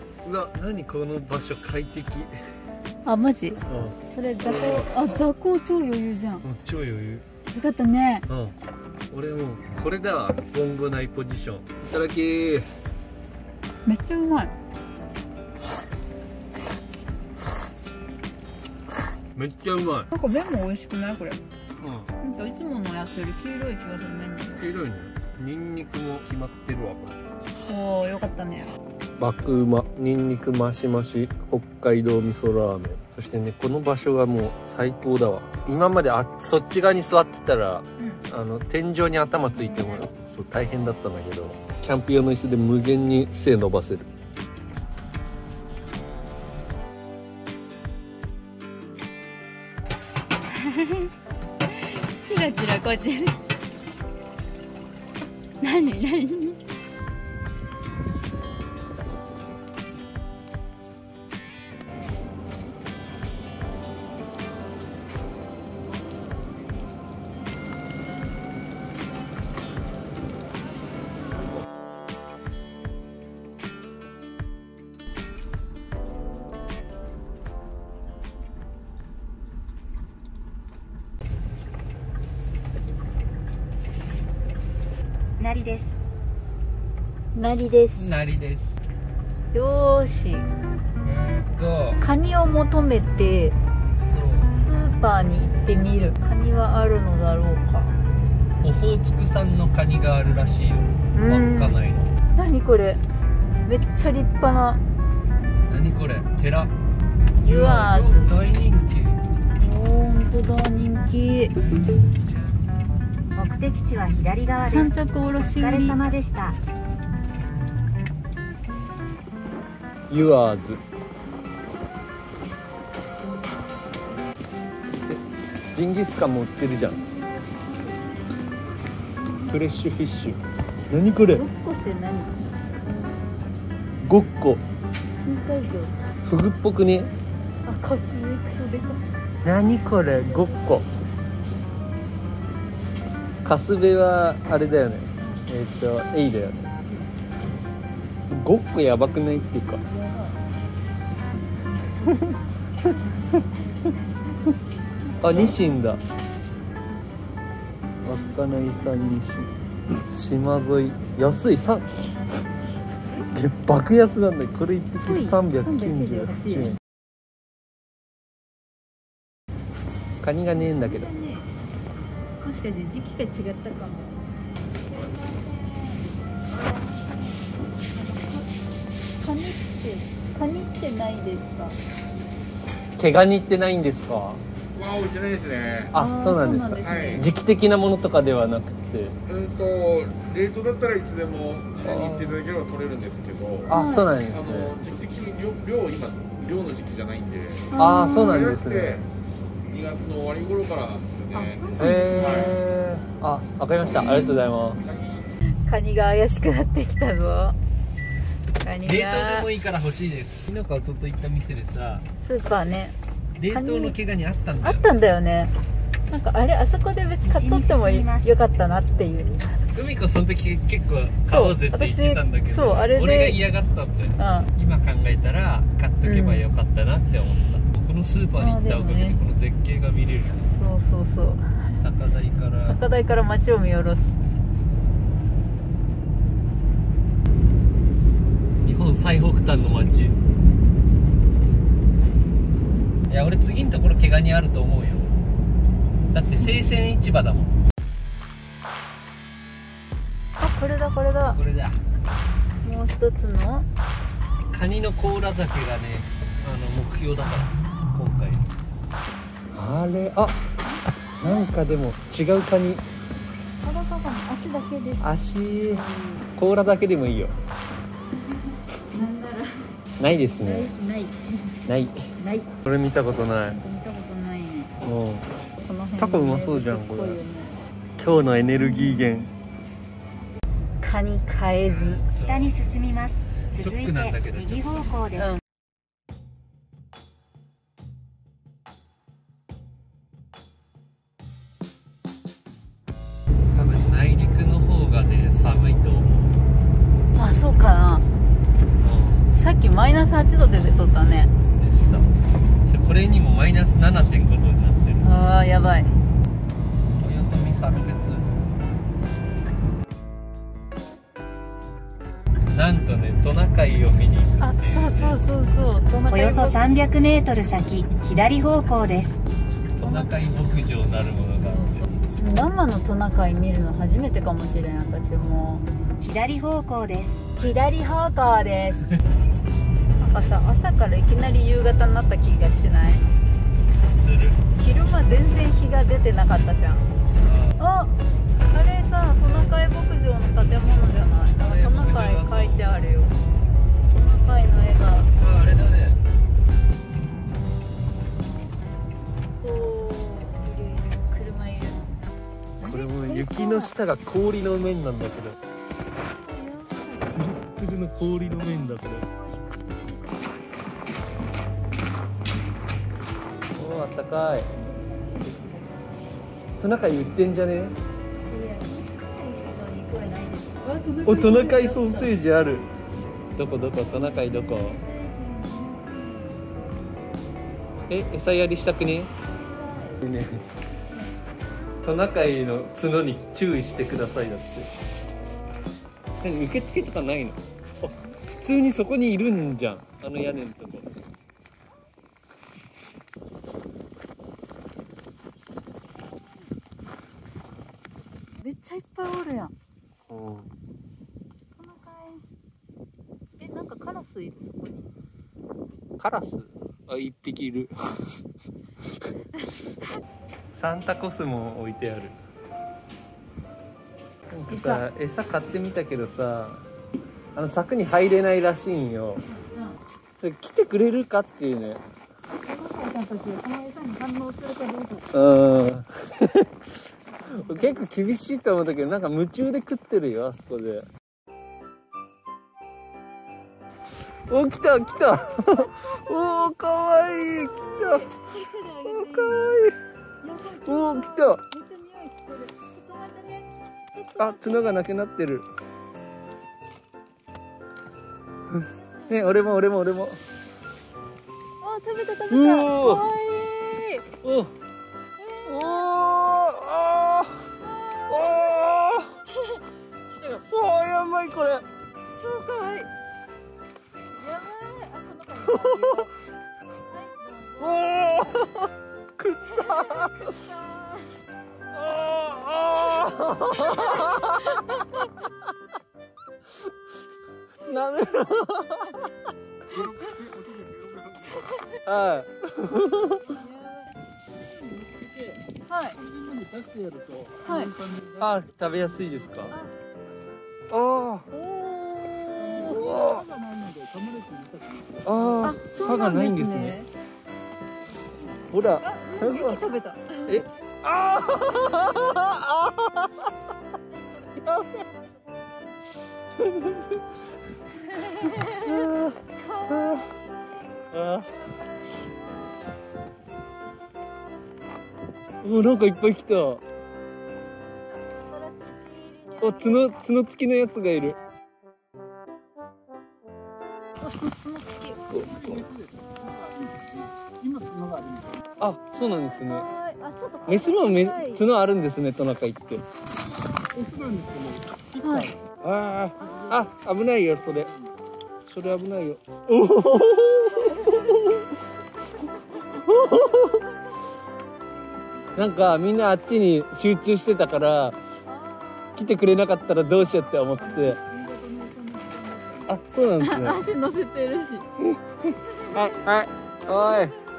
何この場所快適？あマジ？うん。それ雑魚あ雑魚超余裕じゃん。ようん超余裕。かったね。うん。俺もうこれだわ今後ないポジション。いただきめっちゃうまい。めっちゃうまなんか麺も美味しくない？これ。いうん。いつものやつより黄色い気がする麺に。黄色いね。ニンニクも決まってるわこれ。おおよかったね爆うまニンニクマシマシ北海道味噌ラーメン。そしてねこの場所がもう最高だわ。今まであそっち側に座ってたらうん。あの天井に頭ついてもそう大変だったんだけどキャンプ用の椅子で無限に背伸ばせる。キラキラこうやって何何？なりです。なりです。なりです。よーし。うんと。カニを求めてそう。スーパーに行ってみる。カニはあるのだろうか。オホーツク産のカニがあるらしいよ。うん。稚内の。何これ。めっちゃ立派な。何これ。寺？ユアーズ。大人気。ほんとだ人気目的地は左側です。三着おろおし売り疲れ様でした。ユアーズえジンギスカンも売ってるじゃん。フレッシュフィッシュ。何これ？ごっこって何？ごっこ。深海魚フグっぽくね？あカスミクソでか何これ？ごっこカスベはあれだよね。えっ、とエイだよね。ごっこやばくないっていうか。あニシンだ。稚内産ニシン。島沿い。安い。さえ爆安なんだよ。これ一匹398円。カニがねえんだけど。ねもしかして時期が違ったかも。カニってカニってないですか？毛ガニってないんですか？まあ置いてないですね。あそうなんですか。そうはい。時期的なものとかではなくて。うんと冷凍だったらいつでも試合に行っていただければ取れるんですけどああそうなんですね。の時期的に量量今量の時期じゃないんで。ああそうなんですね。2月の終わり頃からなんですよねあそうなんですね。へえあわかりました。ありがとうございます。カニが怪しくなってきたぞ。カニ冷凍でがもいいから欲しいです。昨日か一昨日行った店でさスーパーね。冷凍の毛ガニあったんだよ。あったんだよね。なんかあれあそこで別に買っとってもいよかったなっていう。海子その時結構買おうぜって言ってたんだけどあれで。俺が嫌がったんだよ。うん。今考えたら買っとけばよかったなって思った、このスーパーに行ったおかげでこの絶景が見れるそうそうそう。高台から。高台から街を見下ろす。日本最北端の町いや俺次のところ毛ガニあると思うよ。だって生鮮市場だもん。あこれだこれだ。これだ。もう一つの。カニの甲羅酒がねあの目標だから今回。あれあなんかでも違うカニ裸が足だけで。す足甲羅だけでもいいよ。なんなら。ないですね。ない。ない。ない。これ見たことない。見たことないね。もうこの辺タコうまそうじゃんこれ。今日のエネルギー源。カニ変えず。北に進みます。続いて右方向です、うんナス8度で出とったね。でした。これにもマイナス7.5度になってる。あーやばい。豊臣猿別。なんとねトナカイを見に行くあっていう、ね、そうそうそうそう。およそ300メートル先左方向です。トナカイ牧場なるものがあって。生のトナカイ見るの初めてかもしれん私も。左方向です。左方向です かさ朝からいきなり夕方になった気がしない。する。昼間全然日が出てなかったじゃん。ああれさトナカイ牧場の建物じゃない？トナカイ書いてあるよ。トナカイの絵が。ああれだね。こういるいる車いる。これも雪の下が氷の面なんだけど。ツルッツルの氷の面だこれったかい。トナカイ売ってんじゃね？おトナカイソーセージある。どこどこ？トナカイどこ？え餌やりしたくね？ね。トナカイの角に注意してくださいだって。何受付とかないの？あ普通にそこにいるんじゃん。あの屋根のとこめっちゃいっぱいおるやん。うん。トナカイえなんかカラスいる？そこに。カラス？あ一匹いる。サンタコスも置いてある。なんかさ餌？買ってみたけどさあの柵に入れないらしいんよ。それ来てくれるかっていうね。うん結構厳しいと思うんだけどなんか夢中で食ってるよあそこで。お来た 来た。おーかわいい来た。おーかわいい。おー来た。あ角がなくなってる。ね俺も俺も俺も。あ食べた食べた。かわいい。お。おいこれ。超かわい。いやばい。あこの子おはいお食ったああなめろはい。はい。あ食べやすいですか？ああ歯がないんですね。ほら。食べた。え？あああおなんかいっぱい来たお角角付きのやつがいる。あそうなんですね。メスもめはい。角あるんですねトナカイって。はい。あああ危ないよそれ。それ危ないよ。お おなんかみんなあっちに集中してたから来てくれなかったらどうしようって思って。あそうなんですね。足乗せてるし。はいはい。おい。こ